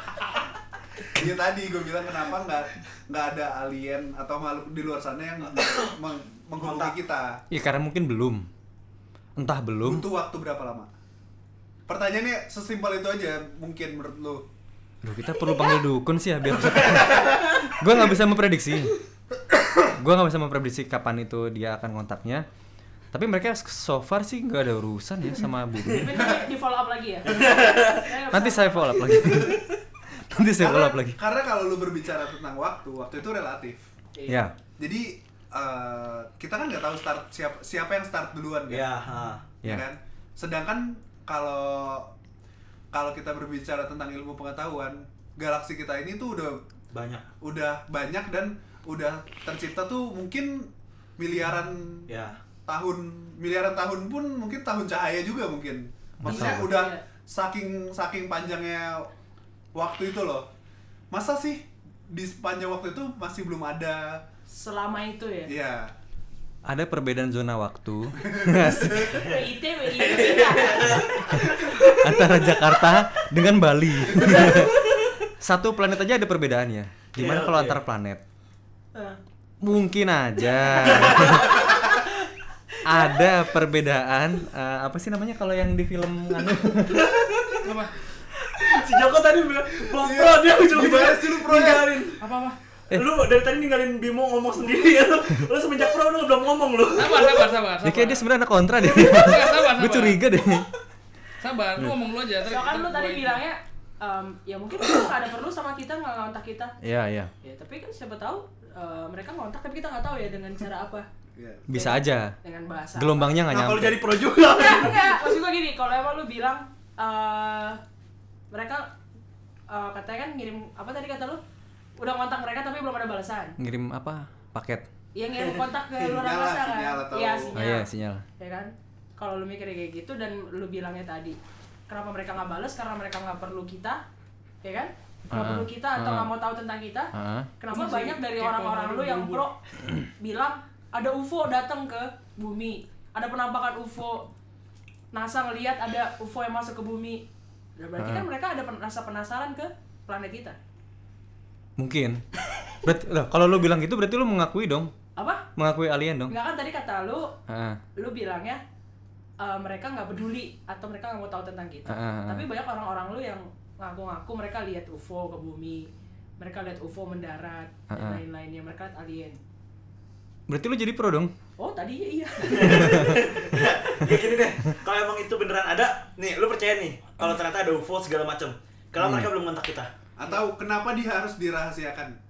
Iya tadi gue bilang kenapa nggak nggak ada alien atau makhluk di luar sana yang meng menghubungi kita. Iya, karena mungkin belum. Entah belum. Butuh waktu berapa lama? Pertanyaannya sesimpel itu aja mungkin menurut lu. Duh, kita perlu panggil dukun sih ya biar bisa. gue nggak bisa memprediksi. gue nggak bisa memprediksi kapan itu dia akan kontaknya. Tapi mereka so far sih nggak ada urusan ya sama bumi. Tapi nanti di follow up lagi ya. Nanti saya follow up lagi. Nanti saya follow Karena, up lagi. karena kalau lu berbicara tentang waktu, waktu itu relatif. Ya, Jadi eh, kita kan nggak tahu start siapa siapa yang start duluan kan. Ya, ha. ya Ya. kan? Sedangkan kalau kalau kita berbicara tentang ilmu pengetahuan, galaksi kita ini tuh udah banyak. udah banyak dan udah tercipta tuh mungkin miliaran Ya. tahun miliaran tahun pun mungkin tahun cahaya juga mungkin. Maksudnya udah Iya. saking saking panjangnya waktu itu loh. Masa sih di sepanjang waktu itu masih belum ada Selama itu ya. ya ada perbedaan zona waktu WIT, WIT. antara Jakarta dengan Bali. Satu planet aja ada perbedaannya. Gimana Iya, kalau iya. antar planet? Eh, Mungkin aja. ada perbedaan eh, apa sih namanya kalau yang di film anu? Apa? Si Joko tadi bilang belum pro dia Gimana sih lu pro ya? ninggalin. Apa-apa? Eh. Lu dari tadi ninggalin Bimo ngomong sendiri ya lu. Lu semenjak pro lu belum ngomong lu. Sabar, sabar, sabar. Ya sabar. kayak dia sebenarnya anak kontra deh. Iya, Sabar, sabar. Gue curiga deh. Sabar, Hmm. lu ngomong lu aja. ntar Soalnya kan kita lu tadi gua- bilangnya em, ya mungkin mereka nggak ada perlu sama kita nggak ngontak kita. Iya, iya. Ya tapi kan siapa tahu eh, mereka ngontak tapi kita nggak tahu ya dengan cara apa, ya. Bisa aja. dengan bahasa. Gelombangnya nggak Iya. Nah, kalau nyampe. jadi pro juga. Enggak, enggak. Maksud gue gini, kalau emang lu bilang eh mereka eh, katanya kan ngirim apa tadi kata lu? Udah kontak mereka tapi belum ada balasan. Ngirim apa? Paket. Yang ngirim kontak ke Sinyal luar lah, angkasa kan? sinyal atau- Iya, Oh sinyal. iya, sinyal. Ya kan? Kalau lu mikir kayak gitu dan lu bilangnya tadi, kenapa mereka nggak balas? Karena mereka nggak perlu kita, ya kan? Nggak Ah, perlu kita atau ah. nggak mau tahu tentang kita. Ah. Kenapa Masih banyak dari kepo orang-orang baru lu yang buru-buru. pro bilang ada UFO datang ke bumi, ada penampakan UFO, NASA ngelihat ada UFO yang masuk ke bumi. Dan berarti Ah. kan mereka ada pen- rasa penasaran ke planet kita. Mungkin. Berarti loh, kalau lu bilang gitu berarti lu mengakui dong. Apa? Mengakui alien dong. Enggak kan tadi kata lu, Heeh. lu bilangnya eh, mereka nggak peduli atau mereka nggak mau tahu tentang kita. Ah, ah, ah. Tapi banyak orang-orang lu yang ngaku-ngaku mereka lihat UFO ke bumi, mereka lihat UFO mendarat Ah, ah. dan lain-lainnya, mereka lihat alien. Berarti lu jadi pro dong. Oh tadi iya. ya gini deh, kalau emang itu beneran ada, nih lu percaya nih, kalau ternyata ada UFO segala macam, kenapa Hmm. mereka belum kontak kita? Atau kenapa dia harus dirahasiakan?